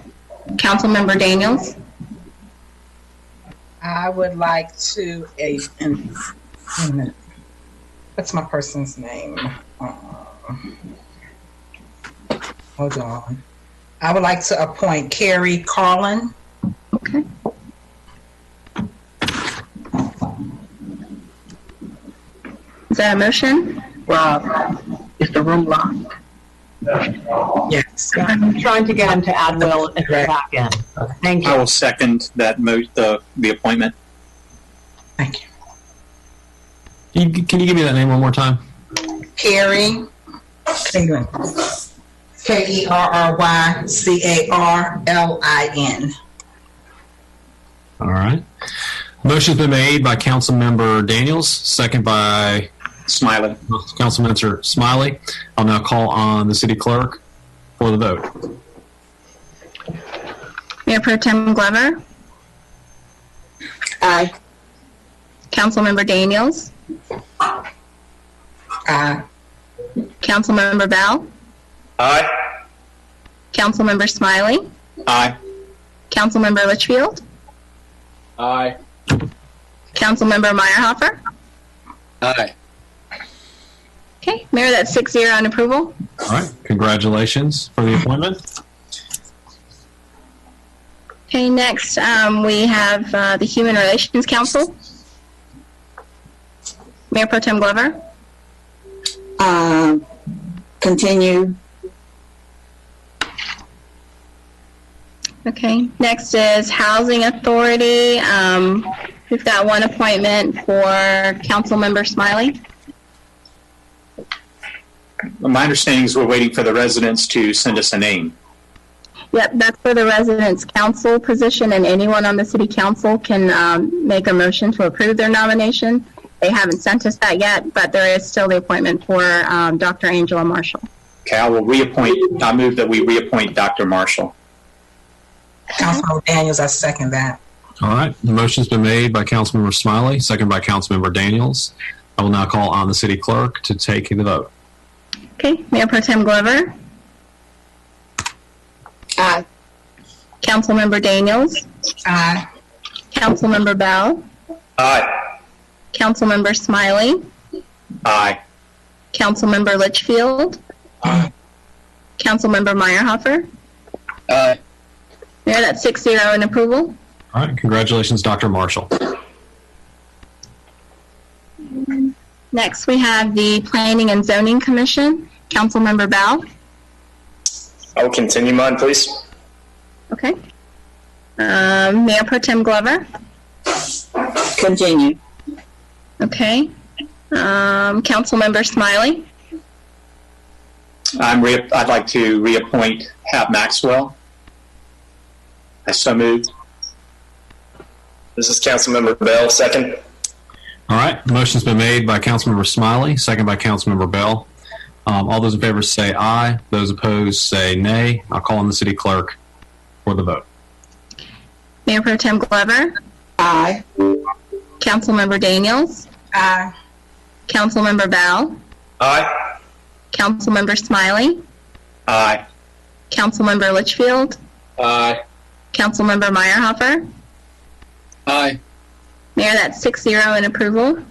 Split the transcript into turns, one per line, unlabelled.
Councilmember Daniels?
I would like to, a, and- wait a minute. what's my person's name? Um, Hold on. I would like to appoint Carrie Carlin.
Okay. Is that a motion?
Rob, is the room locked?
Yes.
I'm trying to get him to add Will at the back end. Thank
I
you.
will second that mo- the, the appointment.
Thank you.
Can you, can you give me that name one more time?
Carrie. K E R R Y C A R L I N.
All right. Motion's been made by Councilmember Daniels, second by
Smiling.
Councilmember Smiley. I'll now call on the city clerk for the vote.
Mayor Pro Tem Glover?
Aye.
Councilmember Daniels?
Aye.
Councilmember Bell?
Aye.
Councilmember Smiley?
Aye.
Councilmember Litchfield?
Aye.
Councilmember Meyerhopper?
Aye.
Okay, Mayor, that's six zero on approval.
All right. Congratulations for the appointment.
Okay, next, um, we have, uh, the Human Relations Council. Mayor Pro Tem Glover?
Um, continue.
Okay, next is Housing Authority. Um, we've got one appointment for Councilmember Smiley.
My understanding is we're waiting for the residents to send us a name.
Yep, that's for the residents' council position, and anyone on the city council can, um, make a motion to approve their nomination. They haven't sent us that yet, but there is still the appointment for, um, Dr. Angela Marshall.
Okay, I will reappoint, I move that we reappoint Dr. Marshall.
Councilmember Daniels, I second that.
All right. The motion's been made by Councilmember Smiley, second by Councilmember Daniels. I will now call on the city clerk to take the vote.
Okay, Mayor Pro Tem Glover,
Aye.
Councilmember Daniels,
Aye.
Councilmember Bell,
Aye.
Councilmember Smiley,
Aye.
Councilmember Litchfield,
Uh.
Aye.
Councilmember Meyerhopper.
Aye.
Mayor, that's six zero in approval.
All right. Congratulations, Dr. Marshall.
Next, we have the Planning and Zoning Commission, Councilmember Bell.
I will continue mine, please.
Okay. Um, Mayor Pro Tem Glover.
Continue.
Okay. Um, Councilmember Smiley.
I'm re- I'd like to reappoint Hap Maxwell. I so moved.
This is Councilmember Bell, second.
All right. The motion's been made by Councilmember Smiley, second by Councilmember Bell. Um, all those in favor say aye. Those opposed say nay. I'll call on the city clerk for the vote.
Mayor Pro Tem Glover.
Aye.
Councilmember Daniels.
Aye.
Councilmember Bell.
Aye.
Councilmember Smiley.
Aye.
Councilmember Litchfield.
Aye.
Councilmember Meyerhopper.
Aye.
Mayor, that's six zero in approval.